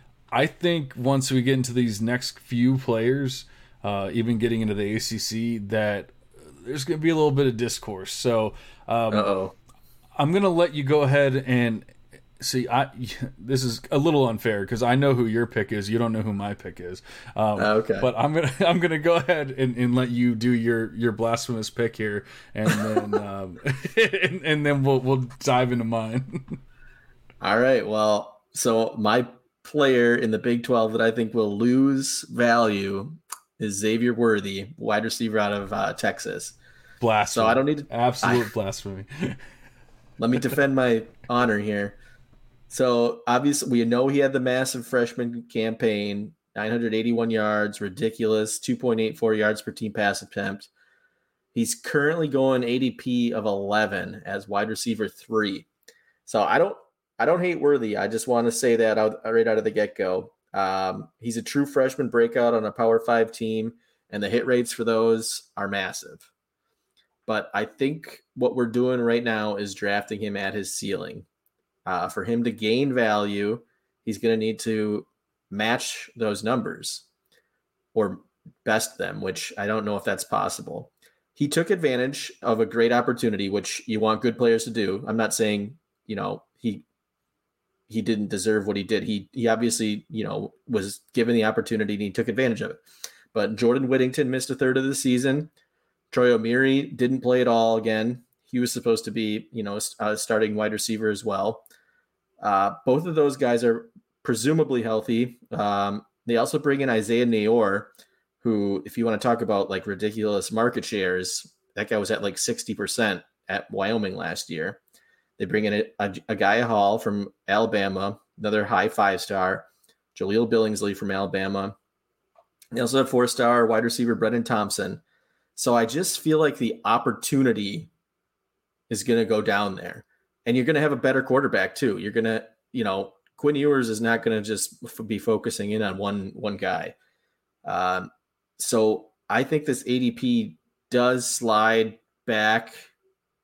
I think once we get into these next few players, uh, even getting into the ACC, that there's going to be a little bit of discourse. So, um, I'm going to let you go ahead and see. I this is a little unfair because I know who your pick is. You don't know who my pick is. Um, okay. But I'm gonna I'm gonna go ahead and, and let you do your your blasphemous pick here, and then um, and, and then we'll we'll dive into mine. All right. Well, so my player in the Big 12 that I think will lose value is Xavier Worthy, wide receiver out of uh, Texas. Blasphemy. So I don't need to, absolute I, blasphemy. let me defend my honor here. So obviously, we know he had the massive freshman campaign, 981 yards, ridiculous, 2.84 yards per team pass attempt. He's currently going ADP of 11 as wide receiver three. So I don't, I don't hate Worthy. I just want to say that out, right out of the get go. Um, he's a true freshman breakout on a Power Five team, and the hit rates for those are massive. But I think what we're doing right now is drafting him at his ceiling. Uh, for him to gain value, he's going to need to match those numbers or best them, which I don't know if that's possible. He took advantage of a great opportunity, which you want good players to do. I'm not saying, you know, he he didn't deserve what he did. He he obviously, you know, was given the opportunity and he took advantage of it. But Jordan Whittington missed a third of the season. Troy Omeire didn't play at all again. He was supposed to be, you know, a starting wide receiver as well. Uh, both of those guys are presumably healthy. Um, they also bring in Isaiah Neyor, who, if you want to talk about like ridiculous market shares, that guy was at like 60% at Wyoming last year. They bring in a, a, Agiye Hall from Alabama, another high five star, Jahleel Billingsley from Alabama. They also have four star wide receiver Brenen Thompson. So I just feel like the opportunity is going to go down there. And you're going to have a better quarterback too. You're going to, you know, Quinn Ewers is not going to just be focusing in on one one guy. Um, so I think this ADP does slide back